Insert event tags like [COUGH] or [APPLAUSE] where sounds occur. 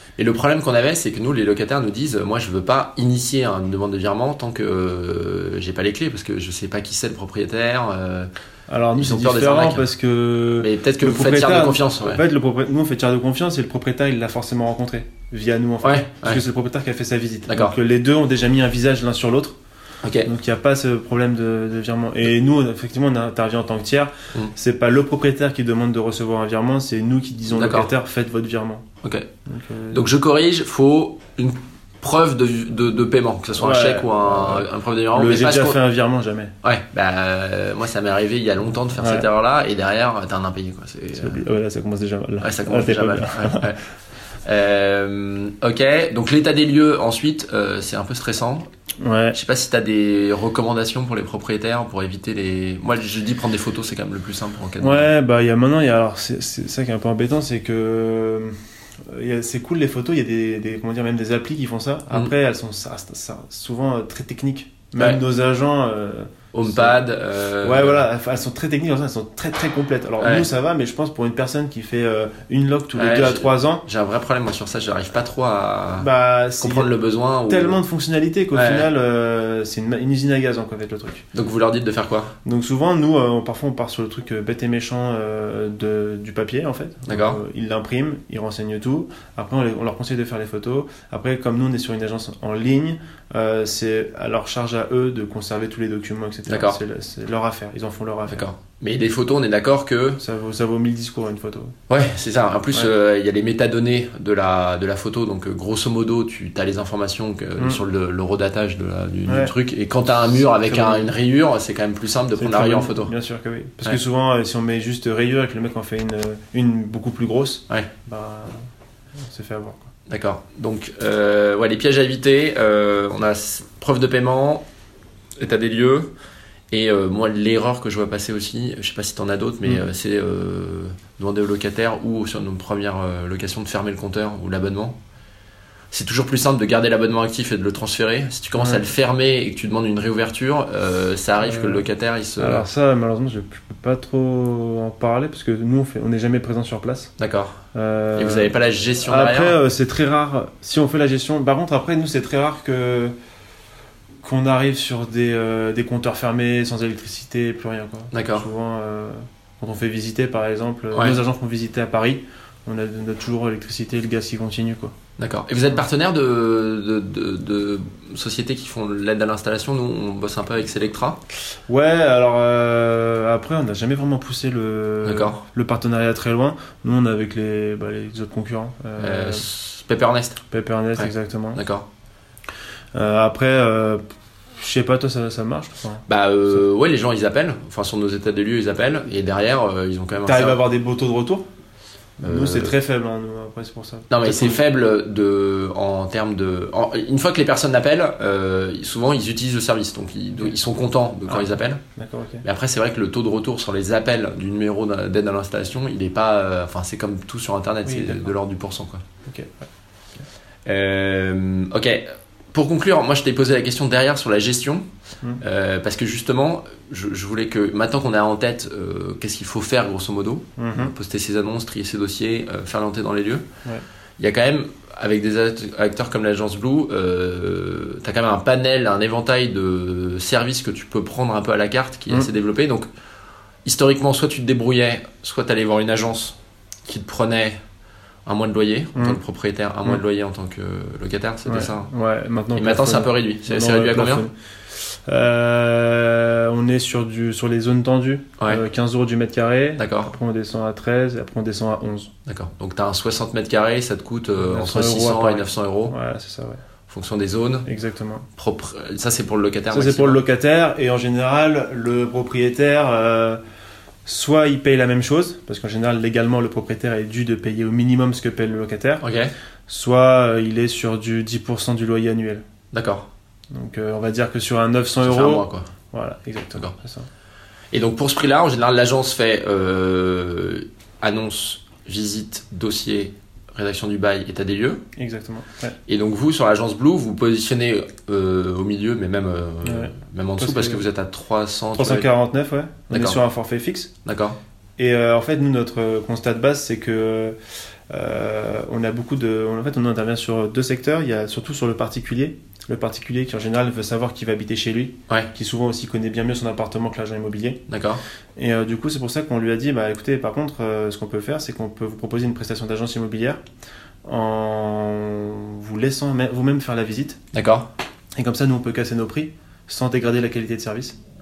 Et le problème qu'on avait, c'est que nous, les locataires nous disent, euh, moi, je veux pas initier hein, une demande de virement tant que euh, j'ai pas les clés, parce que je sais pas qui c'est le propriétaire. euh, Alors nous, Ils c'est ont peur des différent arnaques. parce que mais peut-être que le vous faites tiers de propriétaire- confiance. Ouais, en fait, le propriétaire, nous on fait tiers de confiance et le propriétaire il l'a forcément rencontré via nous en fait. ouais, Parce que c'est le propriétaire qui a fait sa visite. D'accord. Donc euh, les deux ont déjà mis un visage l'un sur l'autre. ouais, ok. Donc il n'y a pas ce problème de, de virement. Et nous, on- effectivement, on intervient en tant que tiers. Mm. C'est pas le propriétaire qui demande de recevoir un virement, c'est nous qui disons au D'accord. locataire faites votre virement. ok. Donc, euh, Donc je corrige, faut une preuve de, de, de paiement, que ce soit un Ouais. chèque ou un, un preuve de virement. le mais j'ai pas déjà ce qu'on- fait un virement jamais. Ouais, bah, euh, moi ça m'est arrivé il y a longtemps de faire Ouais. cette erreur-là et derrière t'as un impayé quoi. C'est, C'est obli- ouais, là, ça commence déjà mal. euh, ouais, ça Ah, commence t'es déjà pas mal. [LAUGHS] Ouais, ouais. Euh, ok, donc l'état des lieux ensuite, euh, c'est un peu stressant. bien. Ouais. Je sais pas si t'as des recommandations pour les propriétaires pour éviter les. Moi je dis prendre des photos, c'est quand même le plus simple en cas de. Ouais, bah il y a maintenant, il y a, alors c'est c'est ça qui est un peu embêtant, c'est que euh, il y a- c'est cool les photos, il y a des, des- comment dire même des applis qui font ça. Mm. Après, elles sont ça, ça- souvent euh, très techniques. Même Ouais. nos agents. euh, Homepad. euh, Ouais, voilà, elles sont très techniques, elles sont très très complètes. Alors Ouais. nous, ça va, mais je pense pour une personne qui fait euh, une log tous les Ouais, deux à je- trois ans, J'ai un vrai problème moi sur ça, j'arrive pas trop à bah, c'est comprendre le besoin. ou- tellement de fonctionnalités qu'au Ouais. final, euh, c'est une, ma- une usine à gaz en fait le truc. Donc vous leur dites de faire quoi Donc souvent, nous, euh, on- parfois, on part sur le truc euh, bête et méchant euh, de, du papier en fait. D'accord. Donc, euh, ils l'impriment, ils renseignent tout. Après, on, les- on leur conseille de faire les photos. Après, comme nous, on est sur une agence en ligne, euh, c'est à leur charge à eux de conserver tous les documents, etc. D'accord. C'est le- C'est leur affaire, ils en font leur affaire. D'accord. Mais les photos, on est d'accord que. Ça vaut, ça vaut mille discours une photo. Ouais, c'est ça. En plus, Ouais. euh, il y a les métadonnées de la, de la photo. Donc, euh, grosso modo, tu as les informations que, Mm. sur le, le redatage de la- du, du Ouais. truc. Et quand tu as un mur avec Très un- bon. une rayure, c'est quand même plus simple de C'est prendre la très rayure en bon, photo. Bien sûr que oui. Parce Ouais. que souvent, euh, si on met juste rayure et que le mec en fait une, une beaucoup plus grosse, Ouais. bah, on s'est fait avoir. quoi. D'accord. Donc, euh, ouais, les pièges à éviter. euh, on a s- preuve de paiement, état des lieux. Et euh, moi, l'erreur que je vois passer aussi, je sais pas si t'en as d'autres, mais Mm. euh, c'est euh, demander au locataire ou sur nos premières euh, locations de fermer le compteur ou l'abonnement. C'est toujours plus simple de garder l'abonnement actif et de le transférer. Si tu commences Ouais. à le fermer et que tu demandes une réouverture, euh, ça arrive que le Euh, locataire il se. Alors ça, malheureusement, je, je peux pas trop en parler parce que nous, on fait, on n'est jamais présent sur place. D'accord. Euh, Et vous avez pas la gestion Après, derrière. euh, c'est très rare. Si on fait la gestion, par contre, après, nous, c'est très rare que qu'on arrive sur des, euh, des compteurs fermés, sans électricité, plus rien quoi. D'accord. Souvent, euh, quand on fait visiter, par exemple, euh, Ouais. nos agents font visiter à Paris, on a, on a toujours l'électricité, et le gaz qui continue quoi. D'accord. Et vous êtes partenaire de, de, de- de sociétés qui font l'aide à l'installation. Nous, on bosse un peu avec Selectra. Ouais, alors euh, après, on n'a jamais vraiment poussé le, D'accord. le partenariat très loin. Nous, on est avec les, bah, les autres concurrents. Euh, Euh, s- Peppernest. Peppernest, ouais. exactement. D'accord. Euh, après, euh, je sais pas, toi, ça, ça marche enfin, Bah euh, ouais, les gens ils appellent. Enfin, sur nos états des lieux ils appellent et derrière euh, ils ont quand même. un T'arrives à serveur. avoir des beaux taux de retour Euh, Nous, c'est très faible, hein, nous, après, c'est pour ça. Non mais Peut-être c'est qu'on- faible de en termes de. en- une fois que les personnes appellent, euh, souvent ils utilisent le service, donc ils, donc, ils sont contents de quand Ah. ils appellent. D'accord, ok. Mais après c'est vrai que le taux de retour sur les appels du numéro d'un- d'aide à l'installation, il est pas. euh, Enfin, c'est comme tout sur internet, Oui, c'est d'accord. de l'ordre du pourcent quoi. Ok, ouais. Euh, ok. Pour conclure, moi je t'ai posé la question derrière sur la gestion, Mm. euh, parce que justement, je, je voulais que maintenant qu'on a en tête euh, qu'est-ce qu'il faut faire grosso modo, Mhm. poster ses annonces, trier ses dossiers, euh, faire l'entrée dans les lieux, Ouais. il y a quand même, avec des act- acteurs comme l'agence Blue, euh, tu as quand même un panel, un éventail de services que tu peux prendre un peu à la carte qui est Mm. assez développé. Donc historiquement, soit tu te débrouillais, soit tu allais voir une agence qui te prenait un mois de loyer en Mm. tant que propriétaire, un mois Mm. de loyer en tant que locataire, c'était Ouais. ça. hein. Ouais, maintenant. Et maintenant, c'est un peu plafonné. réduit. C'est Maintenant, c'est réduit à euh, combien plafonné. Euh, on est sur, du, sur les zones tendues, Ouais. euh, 15 euros du mètre carré. D'accord, Après, on descend à 13, et après, on descend à 11. d'accord. Donc t'as un 60 mètres carrés, ça te coûte euh, 900 entre euros à 600 et Paris. 900 euros, Voilà, c'est ça, ouais. en fonction des zones. Exactement. Propre... Ça, c'est pour le locataire. Ça, c'est maximum. pour le locataire. Et en général, le propriétaire, euh, soit il paye la même chose, parce qu'en général, légalement, le propriétaire est dû de payer au minimum ce que paye le locataire, Ok, soit euh, il est sur du 10% du loyer annuel. d'accord. Donc, euh, on va dire que sur un 900 Ça fait un euros. mois, quoi. Voilà, exactement. D'accord. c'est ça. Et donc pour ce prix-là, en général, l'agence fait euh, annonce, visite, dossier, rédaction du bail, état des lieux. Exactement. ouais. Et donc vous, sur l'agence Blue, vous vous positionnez euh, au milieu, mais même, euh, Ouais. même en dessous, Parce parce que- que vous êtes à 300. 349, ouais. On est D'accord. sur un forfait fixe. D'accord. Et euh, en fait, nous, notre euh, constat de base, c'est que euh, on a beaucoup de. En fait, on intervient sur deux secteurs. Il y a surtout sur le particulier. Le particulier qui, en général, veut savoir qui va habiter chez lui. Ouais. Qui souvent aussi connaît bien mieux son appartement que l'agent immobilier. D'accord. Et euh, du coup, c'est pour ça qu'on lui a dit bah écoutez, par contre, euh, ce qu'on peut faire, c'est qu'on peut vous proposer une prestation d'agence immobilière en vous laissant ma- vous-même faire la visite. D'accord. Et comme ça, nous, on peut casser nos prix sans dégrader la qualité de service.